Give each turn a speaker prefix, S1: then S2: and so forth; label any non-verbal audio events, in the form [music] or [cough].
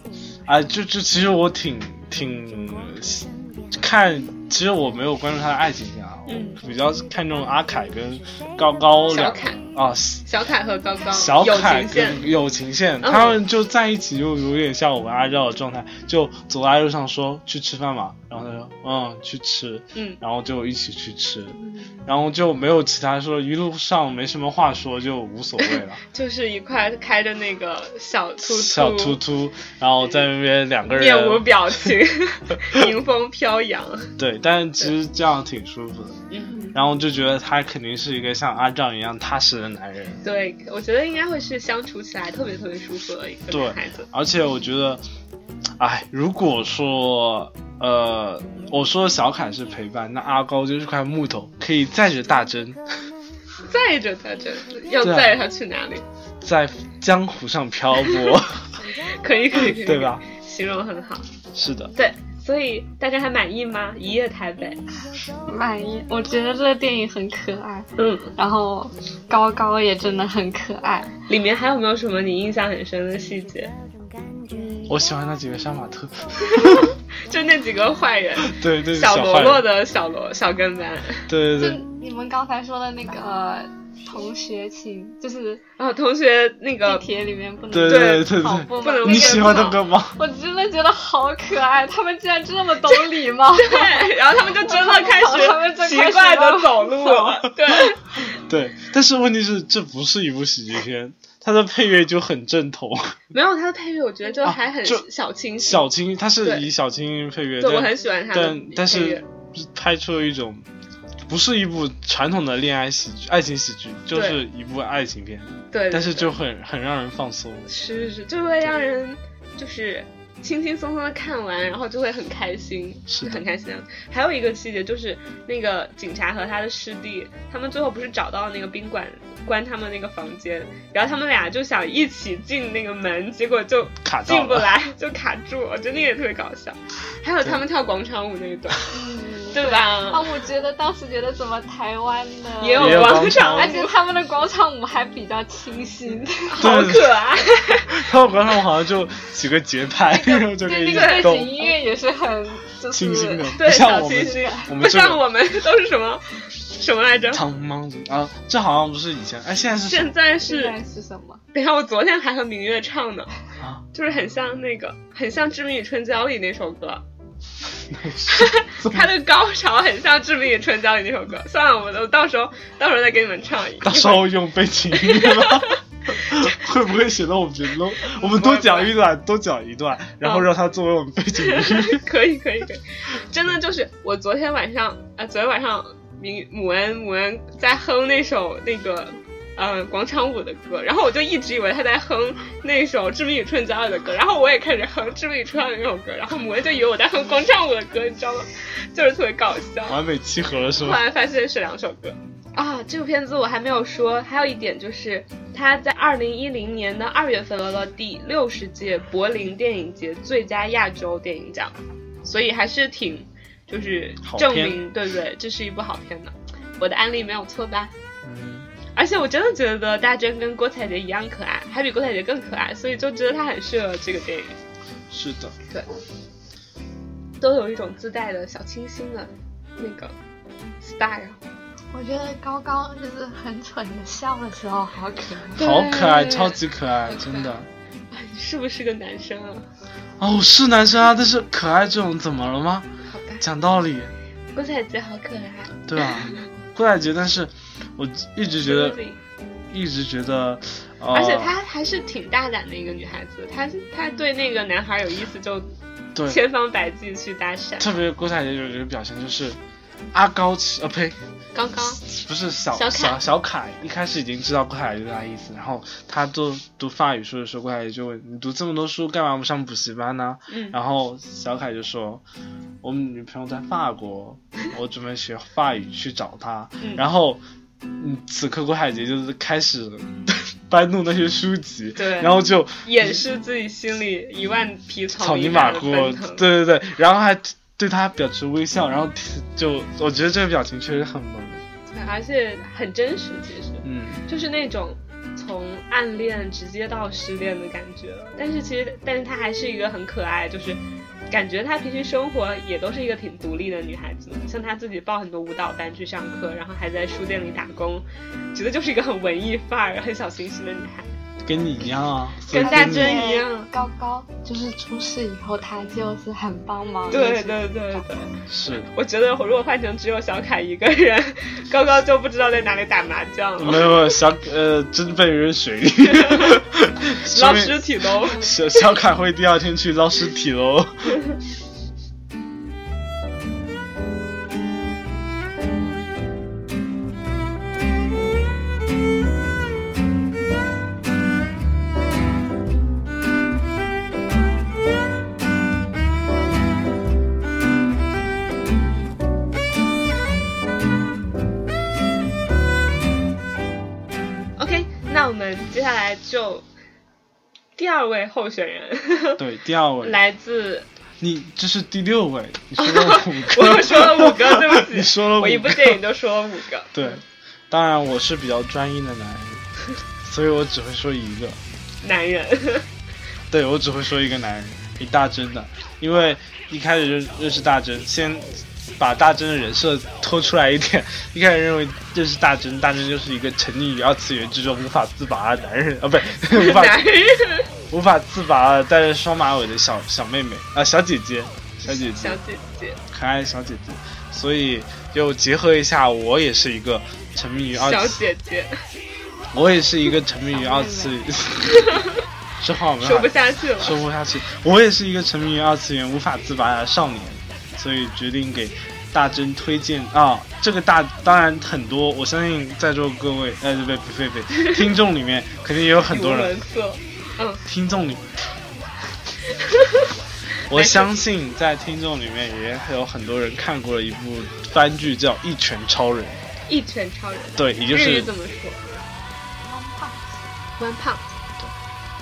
S1: 啊、就就其实我挺挺看，其实我没有关注他的爱情线啊，
S2: 嗯
S1: 我比较看重阿凯跟高高
S2: 小
S1: 两
S2: 凯
S1: 啊。
S2: 小凯和高高
S1: 小
S2: 友
S1: 凯
S2: 情线，
S1: 跟友情线，
S2: 嗯
S1: 他们就在一起，就有点像我跟阿娇的状态，就走在路上说去吃饭嘛，然后他说嗯去吃，
S2: 嗯，
S1: 然后就一起去吃，然后就没有其他说一路上没什么话说就无所谓了，
S2: 就是一块开着那个小兔兔，
S1: 小突突，然后在那边两个人
S2: 面无表
S1: [laughs]
S2: 情，迎风飘扬，
S1: 对，但其实这样挺舒服的。
S2: 嗯。
S1: 然后就觉得他肯定是一个像阿丈一样踏实的男人，
S2: 对，我觉得应该会是相处起来特别特别舒服的一个
S1: 对
S2: 男孩子。
S1: 而且我觉得，哎，如果说呃，我说小凯是陪伴，那阿高就是块木头，可以载着大真
S2: 载着他真的要
S1: 对啊
S2: 载着他去哪里？
S1: 在江湖上漂泊，
S2: 可以可以可以，
S1: 对吧？？
S2: 形容很好，
S1: 是的，
S2: 对，所以大家还满意吗？一夜台北，
S3: 满意。我觉得这个电影很可爱，
S2: 嗯，
S3: 然后高高也真的很可爱。
S2: 里面还有没有什么你印象很深的细节？
S1: 我喜欢那几个杀马特，
S2: 就那几个坏人，
S1: 对对，
S2: 小
S1: 坏
S2: 罗
S1: 人
S2: 罗，的小罗小跟班，
S1: 对对
S3: 就
S1: 对，
S3: 你们刚才说的那个呃同学情，就是
S2: 然后哦同学那
S3: 地
S2: 个
S3: 铁里面不能
S1: 对
S2: 对
S1: 对对
S3: 跑
S1: 对
S3: 步吗
S2: 不能
S1: 对，你喜欢那个吗？
S3: 我真的觉得好可爱，他们竟然这么懂
S1: [laughs]
S3: 礼貌。
S2: 对，然后他们就真的开
S3: 他们
S2: 始
S3: 就
S2: 奇
S3: 开始
S2: 怪的
S3: 了
S2: 走
S3: [laughs]
S2: 路啊
S1: [laughs]
S2: 了，对，
S1: 对，但是问题是，这不是一部喜剧片，它的配乐就很
S2: [laughs]
S1: 正统。
S2: 没有他的配乐，我觉得就
S1: 啊
S2: 还很
S1: 就
S2: 小清新，
S1: 小清，它是
S2: 对
S1: 以小清新配乐，
S2: 对我
S1: 但
S2: 很喜欢他的配乐
S1: 但，但是拍出了一种不是一部传统的恋爱喜剧、爱情喜剧，就是一部爱情片，
S2: 对，
S1: 但是
S2: 对
S1: 就很很让人放松。
S2: 是是，就会让人就是轻轻松松的看完，然后就会很开心，
S1: 是的
S2: 很开心
S1: 嗯
S2: 的。还有一个细节就是那个警察和他的师弟，他们最后不是找到那个宾馆关他们那个房间，然后他们俩就想一起进那个门，结果就
S1: 卡到
S2: 进不
S1: 了
S2: 来， [laughs] 就卡住了，我觉得那个也特别搞笑。还有他们跳广场舞那一
S1: [laughs]
S2: 段，对
S3: 啊，
S2: 吧？
S3: 我觉得当时觉得怎么台湾的
S2: 也
S1: 也有
S2: 广
S1: 广
S2: 场
S1: 场
S2: 舞
S1: 舞
S3: 而且他们的广场舞还比较
S1: [laughs]
S3: 清新，
S2: 好可爱，
S1: 他们广场舞好像就几个节拍，然后 [laughs] 就可
S3: 对那
S1: 以
S3: 个背
S1: 动
S3: 景，音乐也是很就是
S1: 清新的，
S2: 对，
S1: 不像
S2: 小
S1: 我
S2: 清
S1: 们
S2: 新，
S1: 我
S2: 不
S1: 们这
S2: 像
S1: 个
S2: 我们都是什么什么来着？
S1: 苍茫族啊，这好像不是以前，哎，现在是
S2: 现在
S3: 现
S2: 是
S3: 在是什么？
S2: 等一下，我昨天还和明月唱呢，
S1: 啊，
S2: 就是很像那个，很像《致命与春娇》里那首歌，它
S1: [laughs]
S2: [laughs]
S1: 他
S2: 的高潮很像《致命与春娇》里那首歌。算了，我我到时候到时候再给你们唱一。
S1: [laughs] 到时候用背景音乐吧，会不会显得我们觉得 low？我们多讲一段，多讲一段，然后让它作为我们背景音乐。
S2: [laughs] 可以可以可以，真的就是我昨天晚上啊、呃昨天晚上明母恩母恩在哼那首那个。呃，广场舞的歌，然后我就一直以为他在哼那首《致命与春娇》的歌，然后我也开始哼《致命与春娇》的那首歌，然后母恩就以为我在哼广场舞的歌，你知道吗？就是特别搞笑。
S1: 完美契合了是
S2: 后
S1: 吗？
S2: 来发现是两首歌。啊，这部片子我还没有说，还有一点就是，它在二零一零年的二月份得到第六十届柏林电影节最佳亚洲电影奖，所以还是挺就是
S1: 好
S2: 证
S1: 片
S2: 明对不对？这是一部好片的，我的案例没有错吧？
S1: 嗯，
S2: 而而且我真的觉得大珍跟郭采洁一样可爱，还比郭采洁更可爱，所以就觉得她很适合这个电影，
S1: 是的，
S2: 都有一种自带的小清新的那个 style。
S3: 我觉得高高就是很蠢的笑的时候好可爱。
S2: 对
S1: 好可爱，超级可爱，真的。
S2: 哎你是不是个男生啊？
S1: 哦，是男生啊，但是可爱这种怎么了吗？
S2: 好吧，
S1: 讲道理，
S2: 郭采洁好可爱。
S1: 对
S2: [laughs]
S1: 吧？郭采洁，但是我一直觉得，一直觉得，呃，
S2: 而且她还是挺大胆的一个女孩子，她她对那个男孩有意思，就
S1: 对，
S2: 千方百计去搭讪。
S1: 特别郭采洁有一个表现就是，阿高起呃呸，
S2: 刚刚
S1: 不是小
S2: 小凯
S1: 小小凯，一开始已经知道郭采洁对他意思，然后他读读法语书的时候，郭采洁就问你读这么多书干嘛不上补习班呢？
S2: 嗯
S1: 然后小凯就说，我们女朋友在法国，我准备学法语去找她。
S2: 嗯
S1: 然后，嗯，此刻郭海洁就是开始 [laughs] 搬弄那些书籍，
S2: 对
S1: 然后就
S2: 掩饰自己心里一万匹
S1: 草泥
S2: 泥
S1: 马
S2: 的
S1: 过，
S2: 奔腾。
S1: 对对对，然后还对他表示微笑，然后就我觉得这个表情确实很萌，
S2: 对，而且很真实，其实
S1: 嗯，
S2: 就是那种从暗恋直接到失恋的感觉。但是其实，但是她还是一个很可爱，就是感觉她平时生活也都是一个挺独立的女孩子。像她自己报很多舞蹈班去上课，然后还在书店里打工，觉得就是一个很文艺范儿、很小清新的女孩。
S1: 跟你一样啊，所以
S2: 跟大
S1: 你
S2: 珍一样。
S3: 高高就是出事以后，他就是很帮忙。
S2: 对对对对，
S1: 是
S2: 我觉得如果换成只有小凯一个人，高高就不知道在哪里打麻将
S1: 没
S2: 了，
S1: 有没有小呃，真被扔
S2: [laughs]
S1: 水里，说
S2: 捞
S1: 明
S2: 尸体都。
S1: 小小凯会第二天去捞尸体喽。
S2: OK，那我们接下来就第二位候选人，
S1: 对，第二位，
S2: [laughs] 来自
S1: 你这是第六位，你说
S2: [laughs]
S1: 了五个，
S2: 我说了五个，对不起，
S1: [laughs] 你说了五个，
S2: 我一部电影就说了五个。
S1: 对，当然我是比较专一的男人，所以我只会说一个，
S2: 男人，
S1: 对我只会说一个男人，一大真的，因为一开始认认识大真，先把大真的人设拖出来一点，一开始认为认识大真，大真就是一个沉溺于二次元之中无法自拔的男人 [laughs] 啊，不
S2: [laughs]
S1: 对，无法
S2: 男人，
S1: 无法自拔的带着双马尾的小小妹妹啊、小姐姐，小姐姐
S2: 小，姐姐，
S1: 可爱的小姐姐，所以又结合一下，我也是一个沉迷于二
S2: 小
S1: 次，
S2: 姐姐，
S1: 啊我也是一个沉迷于二次， [laughs] 这话我
S2: [laughs]
S1: 们
S2: 说不下去
S1: 说
S2: 了。
S1: 不下去，我也是一个沉迷于二次元无法自拔的少年，所以决定给大真推荐啊。这个大当然很多，我相信在座各位，呃，不不不不，听众里面肯定也有很
S2: 语无
S1: 多人
S2: 伦，次，
S1: 听众里，我相信在听众里面也有很多人看过了一部番剧叫《一拳超人》，
S2: 一拳超人，
S1: 对，也就
S2: 日语
S1: 是
S2: 怎么说？One p u